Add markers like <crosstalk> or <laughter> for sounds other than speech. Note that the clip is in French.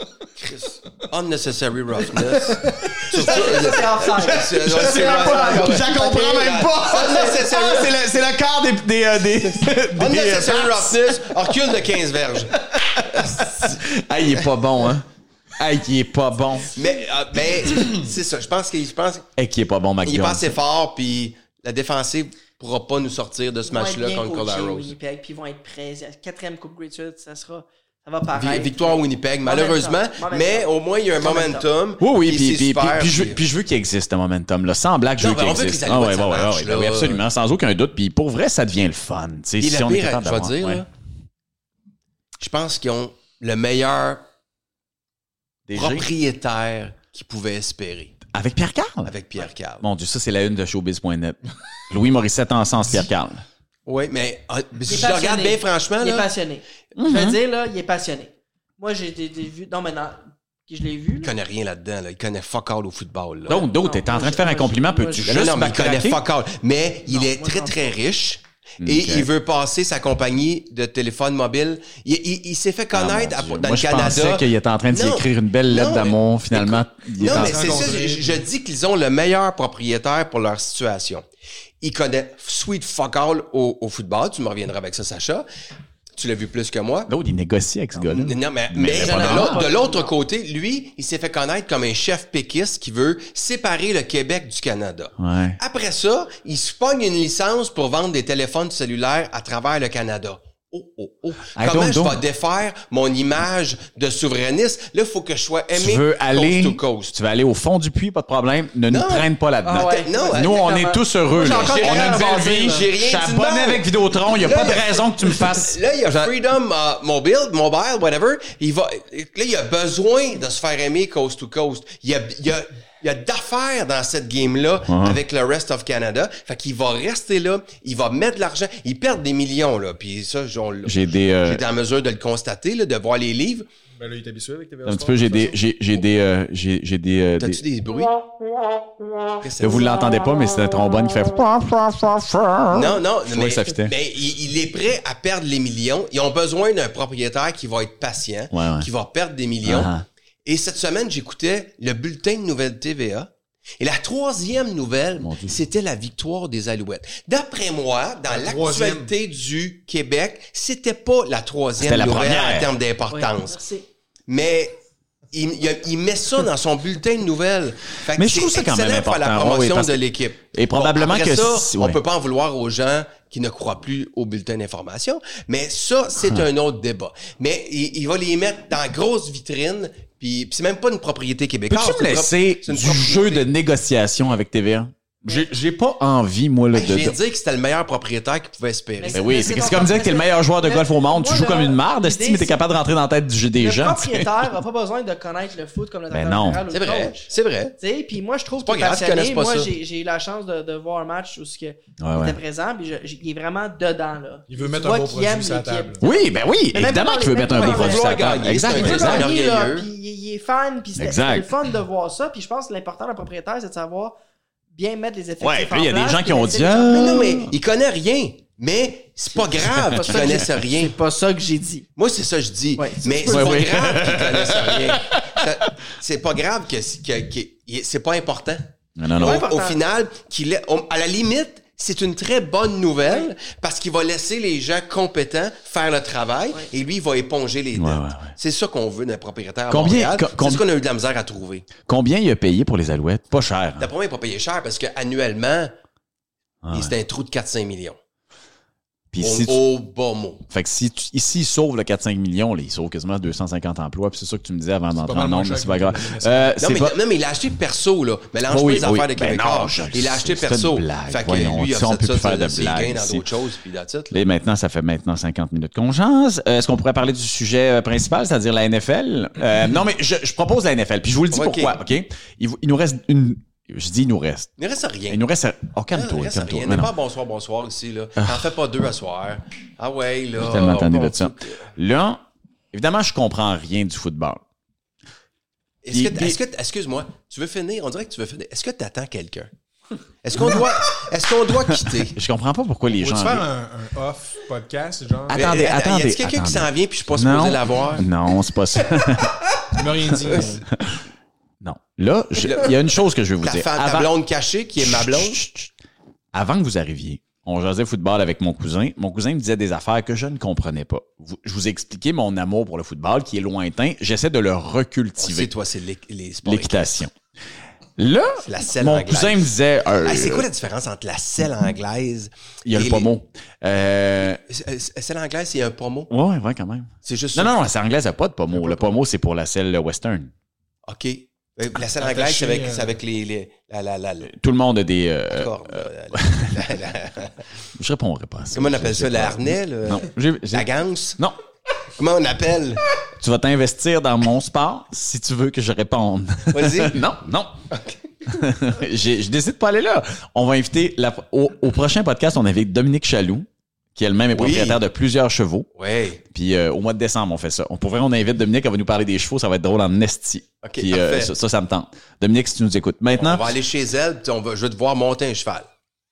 Chris, unnecessary roughness. Sur ça, Ça, <laughs> c'est offside. c'est- non, c'est même pas. rough. J'en comprends même pas. Ah, c'est le- C'est le quart des. des, euh, des- <laughs> des, euh, Unnecessary roughness, recule de 15 verges. Ah, il est pas bon, hein? Ah, il est pas bon. Mais, euh, mais <laughs> c'est ça, je pense qu'il je pense Eh, qui est pas bon, Mac Il est Jones. pas assez fort, puis la défensive pourra pas nous sortir de ce Ils vont être match-là bien contre coachés, Colorado. Winnipeg, puis ils vont être prêts. La Quatrième Coupe Great ça sera. Ça va Vi- paraître. Victoire Winnipeg, malheureusement, Momentum. mais au moins il y a un Momentum. momentum. Oui, oui, puis puis, c'est puis, super, puis- puis je, puis- puis je veux qu'il existe un momentum, là. Sans blague, je Non, veux qu'il ben, on veut existe. Ah que les Alouettes, ça ouais, marche, ouais, là. oui, absolument, sans aucun doute. Puis pour vrai, ça devient le fun. tu sais, Puis si la on est pire, capable je vais d'avoir- dire, ouais. là, je pense qu'ils ont le meilleur Des jeux. propriétaire qu'ils pouvaient espérer Avec Pierre Carl. avec Pierre Carl. Mon Dieu, ça, c'est la une de showbiz.net. <laughs> Louis Morissette en sens, Pierre Carl. Oui, mais ah, si est je le regarde passionné. bien franchement, Il est là, passionné. Mhm. Je veux dire, là, il est passionné. Moi, j'ai des, des vues. Non, mais non. Je l'ai vu. il là. connaît rien là-dedans. Là. Il connaît fuck all au football. Là. Donc, d'autres, Non, t'es en moi, train de je- faire un moi, compliment. je- Peux-tu moi, Non, juste non, mais il connaît backtracker? fuck all. Mais il Non, est moi, très, non. très riche. Et Mm, Ok. il veut passer sa compagnie de téléphone mobile. Il, il- il s'est fait Ah, mon connaître à- Dieu. dans Moi, le je pensais Canada. qu'il était en train de Non. s'écrire une belle lettre Non, mais- d'amour. Finalement, il est Non, en- mais c'est ça, rencontrer. je, je dis qu'ils ont le meilleur propriétaire pour leur situation. Ils connaissent sweet fuck all au, au football. Tu me reviendras avec ça, Sacha. Tu l'as vu plus que moi. L'autre, il négocie avec ce gars-là. Non, mais, Mais mais il est de pas dans l'autre- le de monde. l'autre côté, lui, il s'est fait connaître comme un chef péquiste qui veut séparer le Québec du Canada. Ouais. Après ça, il se pogne une licence pour vendre des téléphones cellulaires à travers le Canada. Oh, oh, oh. Hey, Comment donc, je donc. vais défaire mon image de souverainiste? Là, il faut que je sois aimé Tu veux aller, coast to coast. tu veux aller au fond du puits, pas de problème. Ne nous Non. traîne pas là-dedans. Ah ouais. Non, Nous, on est exactement. tous heureux. Moi, j'ai là. encore On a rien une belle avancé, vie. là. J'ai rien Je suis dit de abonné mal. avec Vidéotron. Il n'y a Là, pas de il y a- raison que tu me fasses. Là, il y a Freedom euh, Mobile, Mobile, whatever. Il va, là, il a besoin de se faire aimer coast to coast. Il y a, il y a, il y a d'affaires dans cette game-là Ouais. avec le rest of Canada. Fait qu'il va rester là. Il va mettre de l'argent. Il perd des millions, là. Puis ça, j'en- J'ai des, euh, j'étais en mesure de le constater, là, de voir les livres. Ben là, il est habitué avec TVA Un petit Sport, peu, j'ai de toute des, j'ai, j'ai des, euh, j'ai, j'ai des, euh, T'as-tu des- des bruits? Qu'est-ce que Là, vous l'entendez pas, mais c'est un trombone qui fait. Non. Non, non, Je trouvais mais, que ça fitait. mais il, il est prêt à perdre les millions. Ils ont besoin d'un propriétaire qui va être patient, Ouais, Ah, ouais. qui va perdre des millions. Et cette semaine, j'écoutais le bulletin de nouvelles TVA. Et la troisième nouvelle, Mon Dieu. c'était la victoire des Alouettes. D'après moi, dans La l'actualité du Québec, c'était pas la troisième C'était la nouvelle première. en termes Ouais, d'importance. merci. Mais il, il a- il met ça dans son bulletin de nouvelles. Fait que Mais je c'est trouve ça quand même excellent pour faire la important. Ouais, promotion oui, parce de que- l'équipe. Et probablement après que ça, si- on ouais. peut pas en vouloir aux gens qui ne croient plus au bulletin d'information, mais ça, c'est Hum. un autre débat. Mais il, il va les mettre dans la grosse vitrine, puis, puis c'est même pas une propriété québécoise. Peux-tu c'est me une laisser prop- c'est une du propriété. jeu de négociation avec TVA? J'ai j'ai pas envie, moi, là, Hey, de... Ah, Ben, J'ai de- dit que c'était le meilleur propriétaire qui pouvait espérer. Mais Ben oui, Mais c'est c'est c'est comme dire que t'es le meilleur joueur de le- golf au monde, tu moi, joues le- comme une merde, l'idée, si mais t'es c'est- capable de rentrer dans la tête du jeu des le gens. tu sais. propriétaire n'a pas besoin de connaître le foot comme le Ben directeur non. général ou C'est le vrai, coach. c'est vrai. Tu sais, puis moi, je trouve pas qu'il est grave, ils passionné. connaissent pas Moi, ça. j'ai j'ai eu la chance de, de voir un match où ce que Ouais, il ouais. était présent, puis je- j- il est vraiment dedans, là. Il veut Tu mettre vois un beau qu'il produit aime sur la l'équipe. table. Oui, ben oui, Mais même évidemment pas qu'il veut les- mettre un même beau pas produit les- sur la table. gagner, Exact, c'est un Il veut exemple. exact. gagner, là, Orgueilleux. puis il, il est fan, puis c'était Exact. c'était le fun de voir ça. Puis je pense que l'important d'un propriétaire, c'est de savoir bien mettre les effectifs Ouais, en puis il y a des place, gens qui ont laisser dit, les gens- Ah, Mais non, mais il connaît rien. Mais c'est pas grave qu'il connaisse rien. C'est pas ça que j'ai dit. Moi, c'est ça que je dis. Ouais. mais c'est Ouais, pas ouais. grave <laughs> qu'il connaisse rien. Ça- C'est pas grave que, que- que- c'est pas important. Non, non, Au- non. Ouais. Au, important. final, qu'il ait- on- à la limite, c'est une très bonne nouvelle parce qu'il va laisser les gens compétents faire le travail Ouais. et lui, il va éponger les dettes. Ouais, ouais, ouais. C'est ça qu'on veut d'un propriétaire. à Combien- Montréal. co- Ah. C'est combien- ce qu'on a eu de la misère à trouver. Combien il a payé pour les Alouettes? Pas cher. hein. D'après moi, il n'est pas payé cher parce qu'annuellement, Ah, ouais. c'est un trou de 4-5 millions. Puis Au, si tu- au bas mot. Fait que si tu- ici, il sauve le 4-5 millions, là, il sauve quasiment 250 emplois. Puis c'est ça que tu me disais avant d'entrer mal en moins nombre, mais cher c'est pas que grave. le- Euh, Non c'est mais, pas- non, mais il a acheté perso, là. Mélange Oui, pas les oui. affaires de Ben Québécois. non, je il a sais, acheté c'est perso. une blague. Fait que Voyons, lui, il a si on fait peut ça, plus faire de de ses blagues gains dans ici. d'autres choses, puis that's it, là. Et maintenant, ça fait maintenant 50 minutes qu'on jase. Euh, Est-ce qu'on pourrait parler du sujet euh, principal, c'est-à-dire la NFL? Euh, non, mais je, je propose la NFL, puis je vous le dis Ok. pourquoi, OK? Il, vous- il nous reste une... Je dis il nous reste. Il ne reste rien. Il nous reste... Oh, Ah, il calme-toi, reste calme-toi. rien. Mais N'est non. pas bonsoir, bonsoir ici, là. T'en fais pas deux à soir. Ah ouais, là. Oh, suis tellement tanné de bon, ça. tu- Là, évidemment, je comprends rien du football. Est-ce que, Des- est-ce que- excuse-moi, tu veux finir? On dirait que tu veux finir. Est-ce que t'attends quelqu'un? Est-ce qu'on doit, est-ce qu'on doit quitter? Je comprends pas pourquoi les Faut-tu gens... faire un, un off podcast, genre? Attends. <laughs> Attendez, Mais, euh, Y attendez, a-t-il quelqu'un qui attendez. s'en vient puis je suis pas non, supposé l'avoir? non, c'est pas ça. <laughs> Il <laughs> m'a rien dit. non. Là, je- il y a une chose que je vais vous Ta dire. femme, ta Avant- blonde cachée qui est ma blonde? Chut, chut, chut. Avant que vous arriviez, on jasait football avec mon cousin. Mon cousin me disait des affaires que je ne comprenais pas. Vous- je vous ai expliqué mon amour pour le football qui est lointain. J'essaie de le C'est recultiver. toi, Oh, c'est l'é- les sports. L'équitation. Là, C'est la selle mon anglaise. cousin me disait. euh, Hey, Ah, c'est quoi la différence entre la selle anglaise? Il y et a le les- pommeau. Euh, Euh, Selle anglaise, c'est un pommeau? ouais, ouais, ouais, quand même. C'est juste Non, ça. non, non, la selle anglaise n'a pas de pommeau. Le pommeau, c'est pour la selle western. OK. Euh, La selle Attaché, anglaise, c'est avec, euh, c'est avec les, les- la, la, la, la Tout le monde a des. euh, corde. là, la- la- <laughs> la- la- je répondrai pas à ça. comment on Je appelle sais ça? La pas. harnais? là? Non, j'ai- j'ai- La ganse? non, Comment on appelle? tu vas t'investir dans mon sport si tu veux que <laughs> je réponde. Vas-y. non, non. <laughs> J'ai- je décide de pas aller là. On va inviter la- au, au prochain podcast, on invite Dominique Chaloux, qui elle-même est Oui. propriétaire de plusieurs chevaux. Oui. Puis euh, au mois de décembre, on fait ça. On pourrait, on invite Dominique, elle va nous parler des chevaux, ça va être drôle en esti. OK, Puis, euh, parfait. ça, ça, ça me tente. Dominique, si tu nous écoutes. On Maintenant, va aller chez elle, puis on va, je vais te voir monter un cheval.